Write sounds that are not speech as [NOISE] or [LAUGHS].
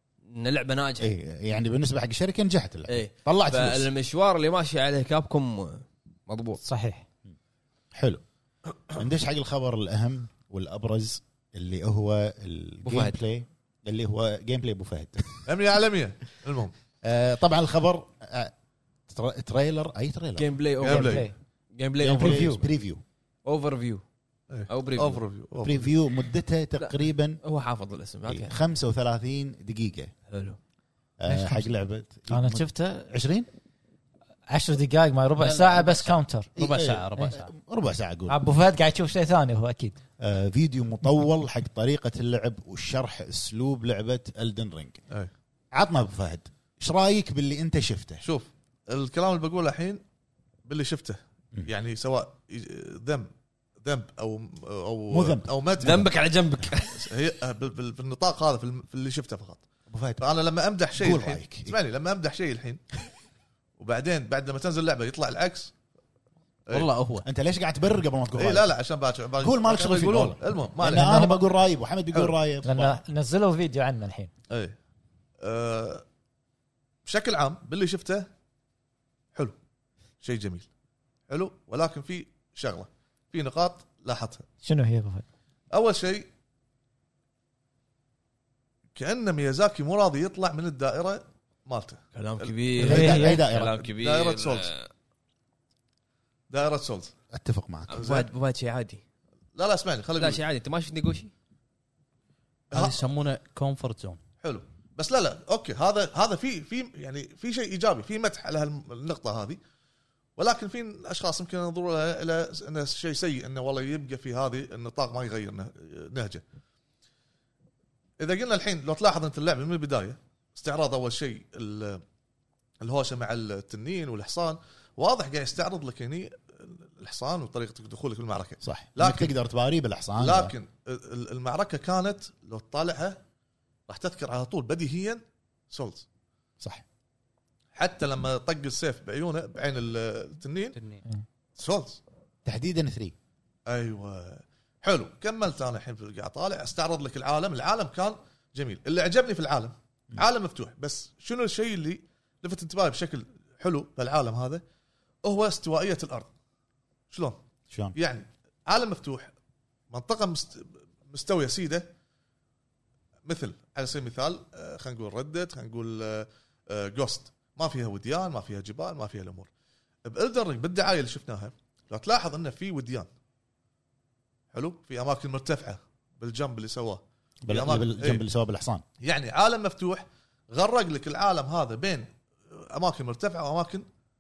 ان لعبه ناجحه اي يعني بالنسبه حق الشركه نجحت اللعبه إيه. طلعت فلوس فالمشوار اللي ماشي عليه كابكم مضبوط صحيح [COUGHS] حلو ندش حق الخبر الاهم والابرز اللي هو الجيم فهد. بلاي اللي هو جيم بلاي ابو فهد امنيه عالميه يعني المهم آه، طبعا الخبر آه، تر- تريلر اي تريلر جيم بلاي Gameplay. اوفر إيه. جيم بلاي جيم اوفر بريفيو بريفيو اوفر فيو إيه. او بريفيو اوفر فيو بريفيو مدته تقريبا هو حافظ الاسم إيه. اوكي 35 دقيقه حلو آه، ليش حق خمسة؟ لعبه انا شفته 20 10 دقائق ما ربع لا، لا، ساعه ربع بس ساعة. كاونتر ربع إيه. ساعه ربع ساعه ربع ساعه اقول ابو فهد قاعد يشوف شيء ثاني هو اكيد آه، فيديو مطول حق طريقه اللعب والشرح اسلوب لعبه الدن رينج أي. عطنا ابو فهد ايش رايك باللي انت شفته شوف الكلام اللي بقوله الحين باللي شفته مم. يعني سواء ذنب ذنب او او مو ذنب. او مدح ذنبك على جنبك هي آه، بال- بال- بالنطاق هذا في الم- في اللي شفته فقط ابو فهد فانا لما امدح شيء قول الحين رأيك. اسمعني لما امدح شيء الحين وبعدين بعد لما تنزل اللعبه يطلع العكس والله هو انت ليش قاعد تبرر قبل ما تقول اي رأيك؟ لا لا عشان باكر قول مالك شغل فيه، يقولون والله. المهم ما لأن عليه انا بقول راي وحمد بيقول حلو. رايه لان نزلوا فيديو عنه الحين اي إيه. آه، بشكل عام باللي شفته حلو شيء جميل حلو ولكن في شغله في نقاط لاحظتها شنو هي ابو فهد؟ اول شيء كان ميازاكي مو راضي يطلع من الدائره مالته [LAUGHS] كلام إيه، كبير إيه. اي دائره كلام كبير دائرة سولز. دائره سولز اتفق معك أبو فهد أبو فهد شيء عادي لا لا اسمعني خليني لا أقول. شيء عادي انت ما شفت نيجوشي هذا يسمونه كومفورت زون حلو بس لا لا اوكي هذا هذا في في يعني في شيء ايجابي في مدح على هالنقطه هذه ولكن في اشخاص يمكن ينظروا لها الى انه شيء سيء انه والله يبقى في هذه النطاق ما يغير نه- نهجه. اذا قلنا الحين لو تلاحظ انت اللعبه من البدايه استعراض اول شيء ال- الهوشه مع التنين والحصان واضح قاعد يستعرض لك هني الحصان وطريقه دخولك المعركه. صح لكن- لكن تقدر تباريه بالحصان لكن ال- ال- المعركه كانت لو تطالعها راح تذكر على طول بديهيا سولز. صح حتى لما طق السيف بعيونه بعين التنين إيه. سولز تحديدا 3 ايوه حلو كملت انا الحين في قاعد اطالع استعرض لك العالم العالم كان جميل اللي عجبني في العالم عالم مفتوح بس شنو الشيء اللي لفت انتباهي بشكل حلو بالعالم هذا هو استوائيه الارض شلون شلون؟ يعني عالم مفتوح منطقه مست... مستويه سيده مثل على سبيل المثال آه، خلينا نقول ردت خلينا نقول جوست ما فيها وديان ما فيها جبال ما فيها الامور بالدر بالدعايه اللي شفناها لو تلاحظ انه في وديان حلو في اماكن مرتفعه بالجنب اللي سواه بال- بالأمان. بالجنب إيه. اللي سواه بالحصان يعني عالم مفتوح غرق لك العالم هذا بين اماكن مرتفعه واماكن